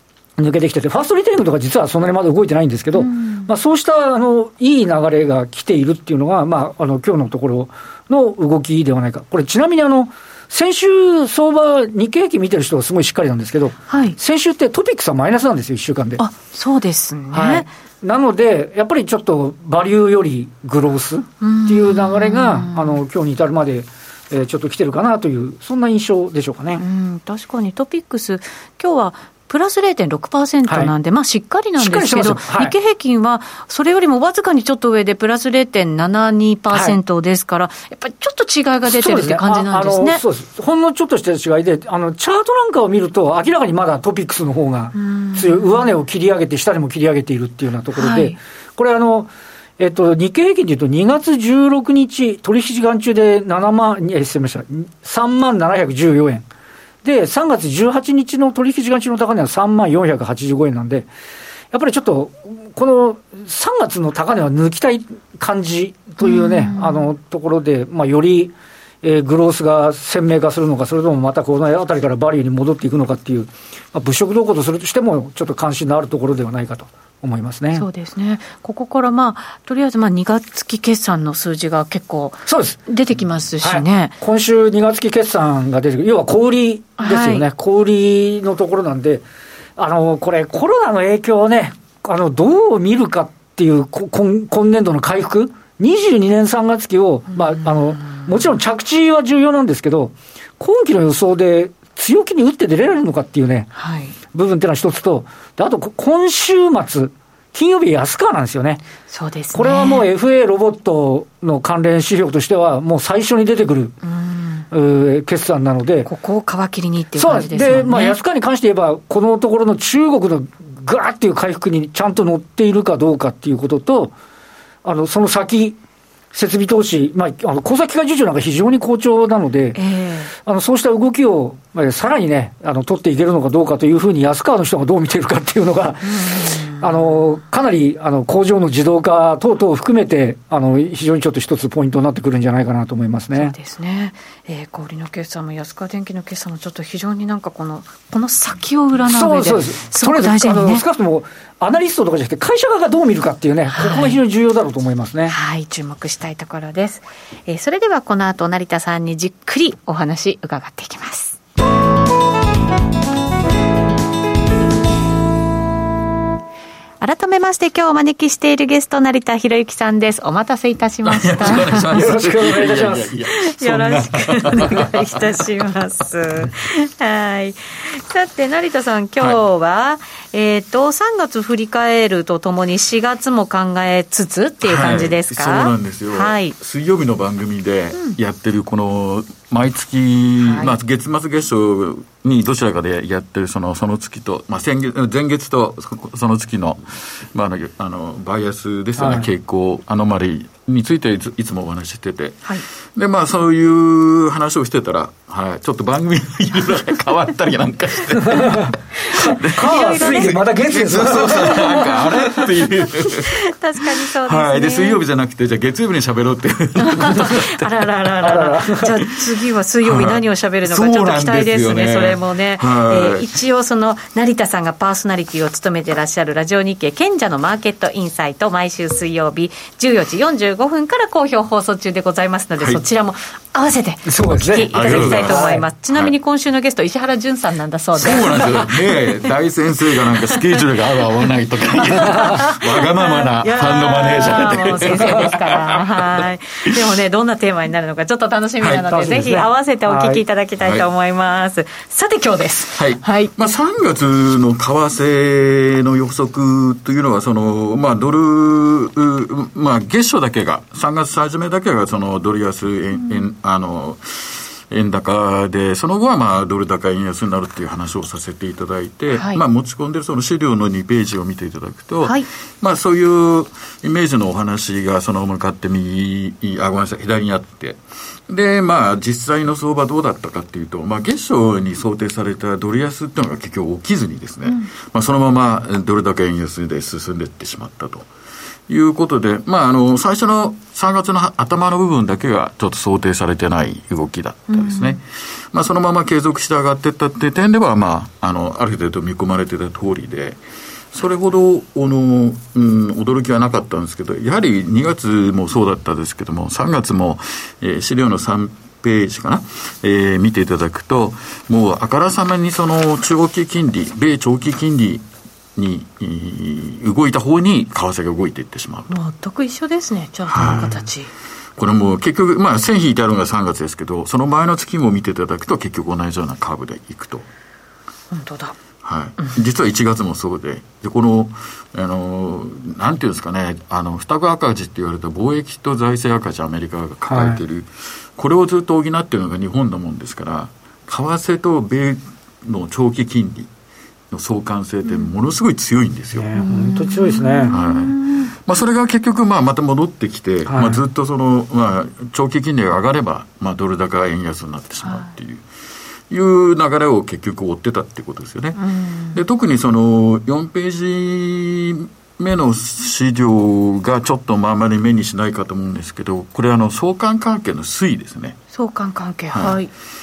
抜けてきてて、ファーストリテイリングとか実はそんなにまだ動いてないんですけど、うん、まあ、そうしたあのいい流れが来ているっていうのが、まあ、あの今日のところの動きではないか。これちなみにあの、先週、相場、日経平均見てる人はすごいしっかりなんですけど、はい、先週ってトピックスはマイナスなんですよ、1週間で。あそうですね、はい、なので、やっぱりちょっとバリューよりグロースっていう流れが、あの今日に至るまで。えー、ちょっと来てるかなという、そんな印象でしょうかね。うん確かにトピックス、今日はプラス0.6%なんで、はい、まあしっかりなんですけど、はい、日経平均はそれよりもわずかにちょっと上でプラス0.72%ですから、はい、やっぱりちょっと違いが出てるって感じなんですね。そうです。ほんのちょっとした違いで、あのチャートなんかを見ると、明らかにまだトピックスの方が強い、上値を切り上げて、下にも切り上げているっていうようなところで、これあの、えっと、日経平均でいうと、2月16日、取引時間中で7万、え、すみません、3万714円。で、3月18日の取引時間中の高値は3万485円なんで、やっぱりちょっと、この3月の高値は抜きたい感じというね、うあのところで、まあ、より、えー、グロースが鮮明化するのか、それともまたこの辺りからバリューに戻っていくのかっていう、まあ、物色動向とするとしても、ちょっと関心のあるところではないかと思いますね。そうですね、ここからまあ、とりあえずまあ2月期決算の数字が結構出てきますしね、はい、今週2月期決算が出てくる、要は小売りですよね、はい、小売りのところなんで、あのこれ、コロナの影響をね、あのどう見るかっていう今、今年度の回復、22年3月期を、まあ、あのもちろん着地は重要なんですけど、今期の予想で強気に打って出られるのかっていうね、はい、部分っていうのは一つと、あと今週末、金曜日安川なんですよね。そうです、ね、これはもう FA ロボットの関連指標としては、もう最初に出てくる。う決算なので、ここを皮切りにっていう感じですね。で、まあ、安川に関して言えば、このところの中国のぐわっていう回復にちゃんと乗っているかどうかっていうことと、あのその先、設備投資、まあ、あの工作機械受注なんか非常に好調なので、えー、あのそうした動きを、まあ、さらにね、あの取っていけるのかどうかというふうに、安川の人がどう見てるかっていうのが、あのかなりあの工場の自動化等々を含めてあの、非常にちょっと一つポイントになってくるんじゃないかなと思いますねそうですね、えー、小売の決算も安川電機の決算も、ちょっと非常になんかこの、この先を占う上で、そうですすごく大事に、ね、少なくともアナリストとかじゃなくて、会社側がどう見るかっていうね、はい、ここが非常に重要だろうと思いますね。はい、注目したいところです。えー、それではこの後成田さんにじっくりお話伺っていきます。改めまして今日お招きしているゲスト成田博之さんです。お待たせいたしました。よろしくお願いいたします。よろしくお願いいたします。はい。さて成田さん今日は、はい、えっ、と3月振り返るとともに4月も考えつつっていう感じですか？はい、そうなんですよ。はい。水曜日の番組でやってるこの毎月、はい、まあ月末月初にどちらかでやってるそのその月と、まあ、先月前月とその月の,、まあ、あのあのバイアスですよね、はい、傾向、アノマリについていついつもお話ししてて、はい、で、まあ、そういう話をしてたら、はい、ちょっと番組がいろいろ変わったりなんかして。で、火、水、また月ですそうそうそう、なんか、あれ？っていう。確かにそうですね。はい。で、水曜日じゃなくて、じゃあ月曜日に喋ろうっていう。あららららら。じゃあ次は水曜日何を喋るのかちょっと期待ですね、それもね。はい、えー、一応、その、成田さんがパーソナリティを務めてらっしゃるラジオ日経賢者のマーケットインサイト、毎週水曜日14時45分から好評放送中でございますので、はい、そちらも合わせてお聞きいただきたいと思います。ちなみに今週のゲスト、石原潤さんなんだそうです。そうなんですよ。ね大先生がなんかスケジュールが合う合わないとか、わがままな ファンドマネージャーで。もう先生ですから。はい。でもね、どんなテーマになるのかちょっと楽しみなので、はい、ぜひ合わせてお聞きいただきたいと思います。はい、さて今日です。はい。はい、まあ3月の為替の予測というのは、その、まあドル、まあ月初だけが、3月初めだけがそのドル安円、円、あの、円高で、その後はまあドル高円安になるっていう話をさせていただいて、はい、まあ持ち込んでるその資料の2ページを見ていただくと、はい、まあそういうイメージのお話がその向かって右、あ、ごめんなさい、左にあって、で、まあ実際の相場どうだったかっていうと、まあ月初に想定されたドル安っていうのが結局起きずにですね、うん、まあそのままドル高円安で進んでいってしまったと。いうことで、まあ、あの、最初の3月の頭の部分だけがちょっと想定されてない動きだったですね。うん、まあ、そのまま継続して上がっていったって点では、まあ、あの、ある程度見込まれてた通りで、それほど、あの、うん、驚きはなかったんですけど、やはり2月もそうだったですけども、3月も、えー、資料の3ページかな、えー、見ていただくと、もうあからさまにその中期金利、米長期金利に動いた方に為替が動いていってしまう全く一緒ですね、チャートの形。これも結局、まあ、線引いてあるのが3月ですけど、その前の月も見ていただくと、結局同じようなカーブでいくと。本当だ。はい、実は1月もそうで、でこの、あのなんていうんですかね、あの双子赤字って言われた貿易と財政赤字、アメリカが抱えている、はい、これをずっと補っているのが日本のもんですから、為替と米の長期金利、の相関性ってものすごい強いんですよ。本当強いですね。はい。まあ、それが結局、まあ、また戻ってきて、はい、まあ、ずっとその、まあ、長期金利が上がれば、まあ、ドル高円安になってしまうっていう。はいいう流れを結局追ってたってことですよね。で特にその4ページ目の資料がちょっとまあまり目にしないかと思うんですけど、これあの相関関係の推移ですね。相関関係、はい。はい、